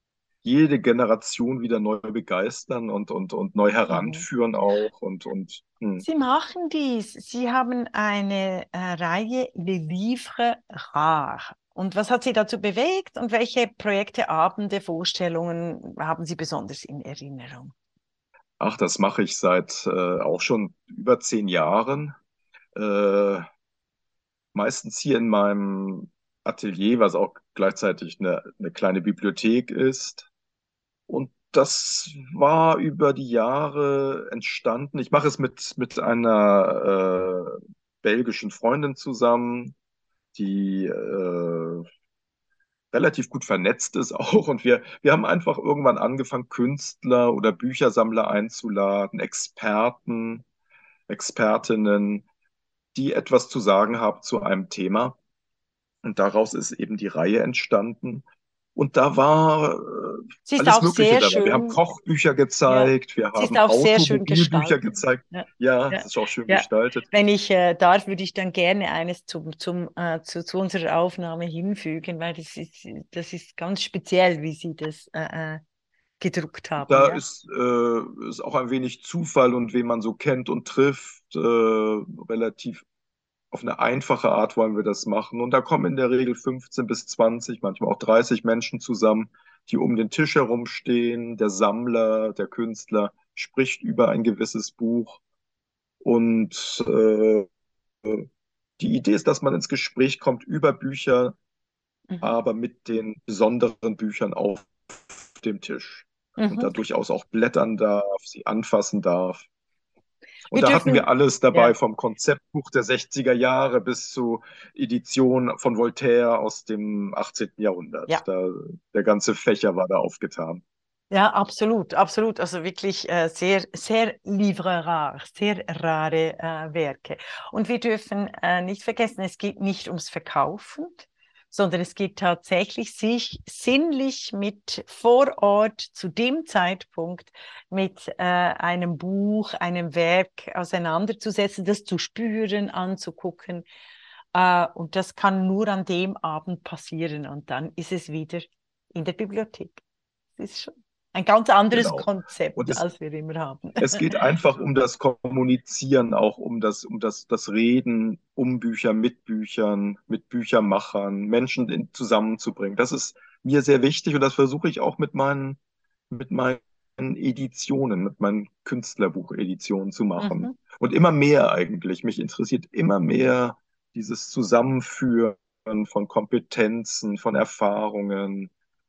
jede Generation wieder neu begeistern und, und, und neu heranführen auch. Und, und, hm. Sie machen dies. Sie haben eine äh, Reihe Le Livre Rare. Und was hat Sie dazu bewegt und welche Projekte, Abende, Vorstellungen haben Sie besonders in Erinnerung? Ach, das mache ich seit äh, auch schon über zehn Jahren. Äh, meistens hier in meinem Atelier, was auch gleichzeitig eine, eine kleine Bibliothek ist. Und das war über die Jahre entstanden. Ich mache es mit, mit einer äh, belgischen Freundin zusammen, die äh, relativ gut vernetzt ist auch. Und wir, wir haben einfach irgendwann angefangen, Künstler oder Büchersammler einzuladen, Experten, Expertinnen, die etwas zu sagen haben zu einem Thema. Und daraus ist eben die Reihe entstanden. Und da war äh, alles Mögliche dabei. Schön, wir haben Kochbücher gezeigt, ja, wir haben Automobilbücher gezeigt. Ja, ja, ja, ist auch schön ja. gestaltet. Wenn ich äh, darf, würde ich dann gerne eines zum, zum, äh, zu, zu, unserer Aufnahme hinfügen, weil das ist, das ist ganz speziell, wie Sie das äh, äh gedruckt haben. Da ist, äh, ist auch ein wenig Zufall und wen man so kennt und trifft, äh, relativ auf eine einfache Art wollen wir das machen. Und da kommen in der Regel 15 bis 20, manchmal auch 30 Menschen zusammen, die um den Tisch herumstehen. Der Sammler, der Künstler spricht über ein gewisses Buch. Und äh, die Idee ist, dass man ins Gespräch kommt über Bücher, mhm. aber mit den besonderen Büchern auf dem Tisch. Mhm. Und da durchaus auch blättern darf, sie anfassen darf. Und wir da dürfen, hatten wir alles dabei, ja. vom Konzeptbuch der 60er Jahre bis zu Edition von Voltaire aus dem 18. Jahrhundert. Ja. Da, der ganze Fächer war da aufgetan. Ja, absolut, absolut. Also wirklich äh, sehr, sehr livre rare, sehr rare äh, Werke. Und wir dürfen äh, nicht vergessen, es geht nicht ums Verkaufen, sondern es geht tatsächlich sich sinnlich mit vor Ort zu dem Zeitpunkt mit äh, einem Buch, einem Werk auseinanderzusetzen, das zu spüren, anzugucken. Äh, und das kann nur an dem Abend passieren und dann ist es wieder in der Bibliothek. Das ist schon ein ganz anderes genau. Konzept, es, als wir immer haben. Es geht einfach um das Kommunizieren, auch um das, um das, das Reden um Bücher, mit Büchern, mit Büchermachern, Menschen in, zusammenzubringen. Das ist mir sehr wichtig und das versuche ich auch mit meinen, mit meinen Editionen, mit meinen Künstlerbucheditionen zu machen. Mhm. Und immer mehr eigentlich. Mich interessiert immer mehr dieses Zusammenführen von Kompetenzen, von Erfahrungen.